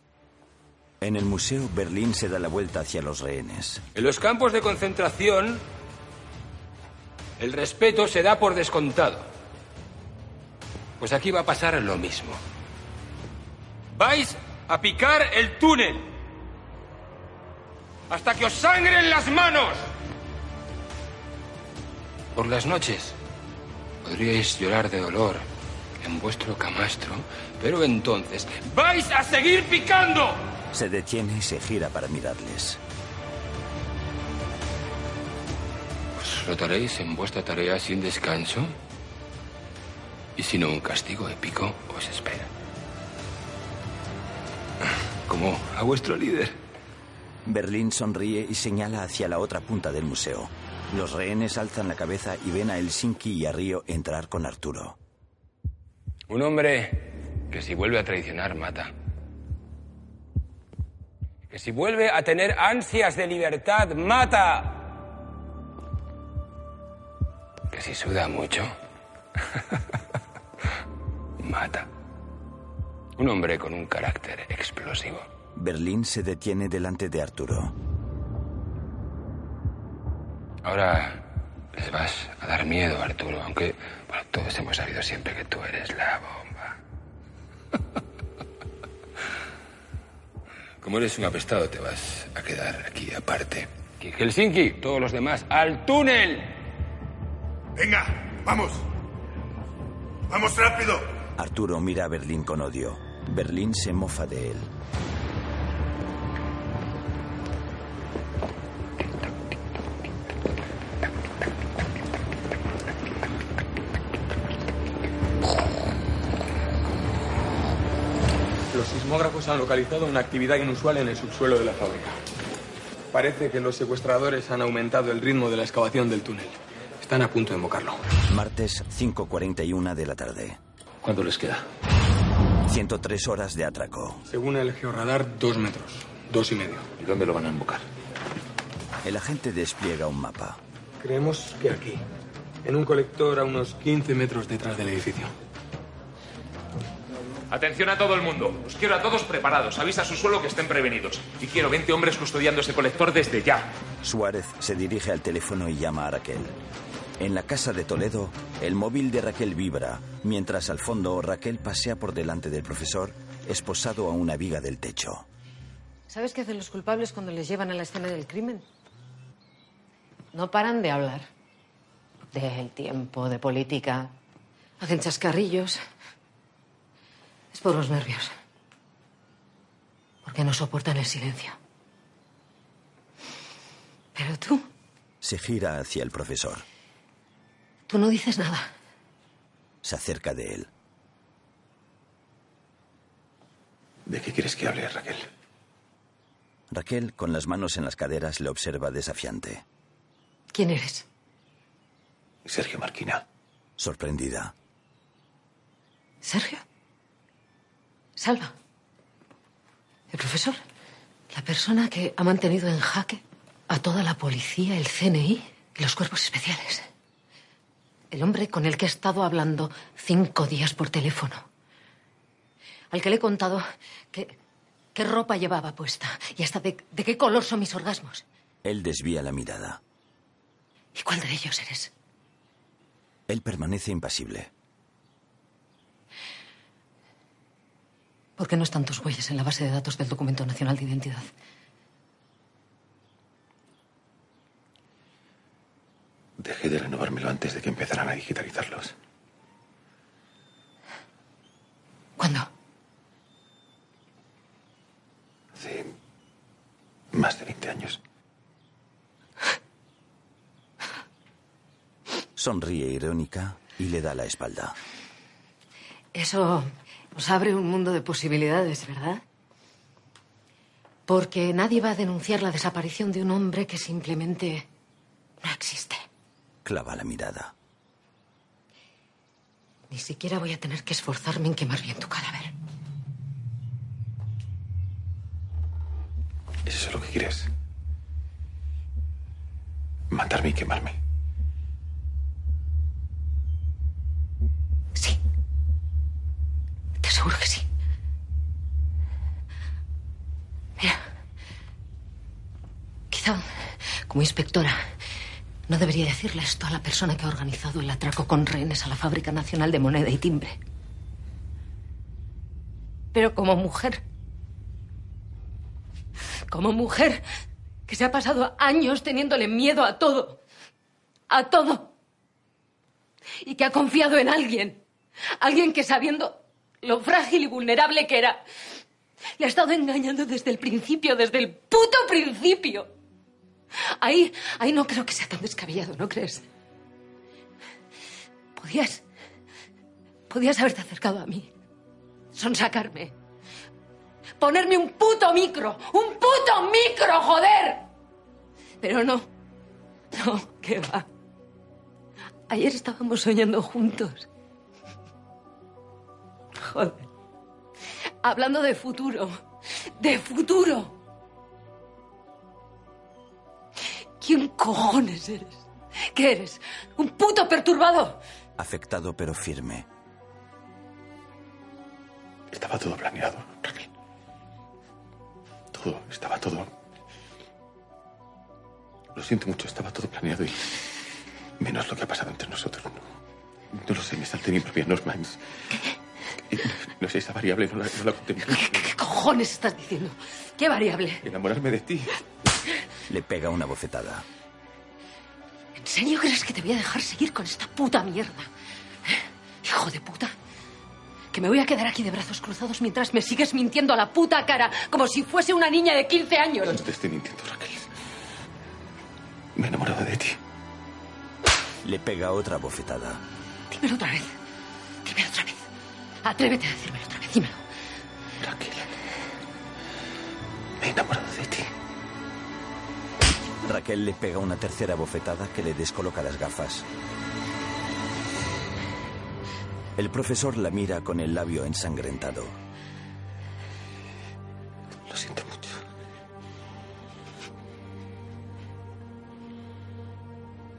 En el museo, Berlín se da la vuelta hacia los rehenes. En los campos de concentración, el respeto se da por descontado. Pues aquí va a pasar lo mismo. Vais a picar el túnel hasta que os sangren las manos. Por las noches podríais llorar de dolor en vuestro camastro, pero entonces vais a seguir picando. Se detiene y se gira para mirarles. Os rotaréis en vuestra tarea sin descanso y si no un castigo épico os espera. Como a vuestro líder. Berlín sonríe y señala hacia la otra punta del museo. Los rehenes alzan la cabeza y ven a Helsinki y a Río entrar con Arturo. Un hombre que si vuelve a traicionar mata. Que si vuelve a tener ansias de libertad mata. Que si suda mucho mata. Un hombre con un carácter explosivo. Berlín se detiene delante de Arturo. Ahora les vas a dar miedo, Arturo, aunque bueno, todos hemos sabido siempre que tú eres la bomba. Como eres un apestado, te vas a quedar aquí aparte. Helsinki, todos los demás, al túnel. Venga, vamos. Vamos rápido. Arturo mira a Berlín con odio. Berlín se mofa de él. Sismógrafos han localizado una actividad inusual en el subsuelo de la fábrica. Parece que los secuestradores han aumentado el ritmo de la excavación del túnel. Están a punto de invocarlo. Martes 5.41 de la tarde. ¿Cuánto les queda? 103 horas de atraco. Según el georradar, dos metros. Dos y medio. ¿Y dónde lo van a invocar? El agente despliega un mapa. Creemos que aquí. En un colector a unos 15 metros detrás del edificio. Atención a todo el mundo. Os quiero a todos preparados. Avisa a su suelo que estén prevenidos. Y quiero 20 hombres custodiando ese colector desde ya. Suárez se dirige al teléfono y llama a Raquel. En la casa de Toledo, el móvil de Raquel vibra, mientras al fondo Raquel pasea por delante del profesor, esposado a una viga del techo. ¿Sabes qué hacen los culpables cuando les llevan a la escena del crimen? No paran de hablar. Del tiempo, de política. Hacen chascarrillos. Es por los nervios. Porque no soportan el silencio. Pero tú, Se gira hacia el profesor. tú no dices nada. Se acerca de él. ¿De qué quieres que hable, Raquel? Raquel, con las manos en las caderas, le observa desafiante. ¿Quién eres? Sergio Marquina. Sorprendida. Sergio. Salva. El profesor. La persona que ha mantenido en jaque a toda la policía, el CNI y los cuerpos especiales. El hombre con el que he estado hablando cinco días por teléfono. Al que le he contado que, qué ropa llevaba puesta y hasta de, de qué color son mis orgasmos. Él desvía la mirada. ¿Y cuál de ellos eres? Él permanece impasible. ¿Por qué no están tus huellas en la base de datos del Documento Nacional de Identidad? Dejé de renovármelo antes de que empezaran a digitalizarlos. ¿Cuándo? Hace más de 20 años. Sonríe irónica y le da la espalda. Eso nos abre un mundo de posibilidades, ¿verdad? Porque nadie va a denunciar la desaparición de un hombre que simplemente no existe. Clava la mirada. Ni siquiera voy a tener que esforzarme en quemar bien tu cadáver. ¿Es eso lo que quieres? Matarme y quemarme. Seguro que sí. Mira. Quizá como inspectora no debería decirle esto a la persona que ha organizado el atraco con rehenes a la Fábrica Nacional de Moneda y Timbre. Pero como mujer, como mujer que se ha pasado años teniéndole miedo a todo, a todo, y que ha confiado en alguien, alguien que sabiendo lo frágil y vulnerable que era, le ha estado engañando desde el principio, desde el puto principio. Ahí, ahí no creo que sea tan descabellado, ¿no crees? Podías, podías haberte acercado a mí, sonsacarme, ponerme un puto micro, un puto micro, joder. Pero no, no, qué va. Ayer estábamos soñando juntos. Joder. Hablando de futuro, de futuro. ¿Quién cojones eres? ¿Qué eres? ¿Un puto perturbado? Afectado pero firme. Estaba todo planeado, Raquel. Todo, estaba todo. Lo siento mucho, estaba todo planeado y. Menos lo que ha pasado entre nosotros. No, no lo sé, me salté mi propia norma. Y- No sé, esa variable no la, no la contemplé. ¿Qué cojones estás diciendo? ¿Qué variable? Enamorarme de ti. Le pega una bofetada. ¿En serio crees que te voy a dejar seguir con esta puta mierda? ¿Eh? Hijo de puta. Que me voy a quedar aquí de brazos cruzados mientras me sigues mintiendo a la puta cara como si fuese una niña de 15 años. No te estoy mintiendo, Raquel. Me he enamorado de ti. Le pega otra bofetada. Dímelo otra vez. Dímelo otra vez. Atrévete a decírmelo otra vez. Dímelo. Raquel. Me he enamorado de ti. Raquel le pega una tercera bofetada que le descoloca las gafas. El profesor la mira con el labio ensangrentado.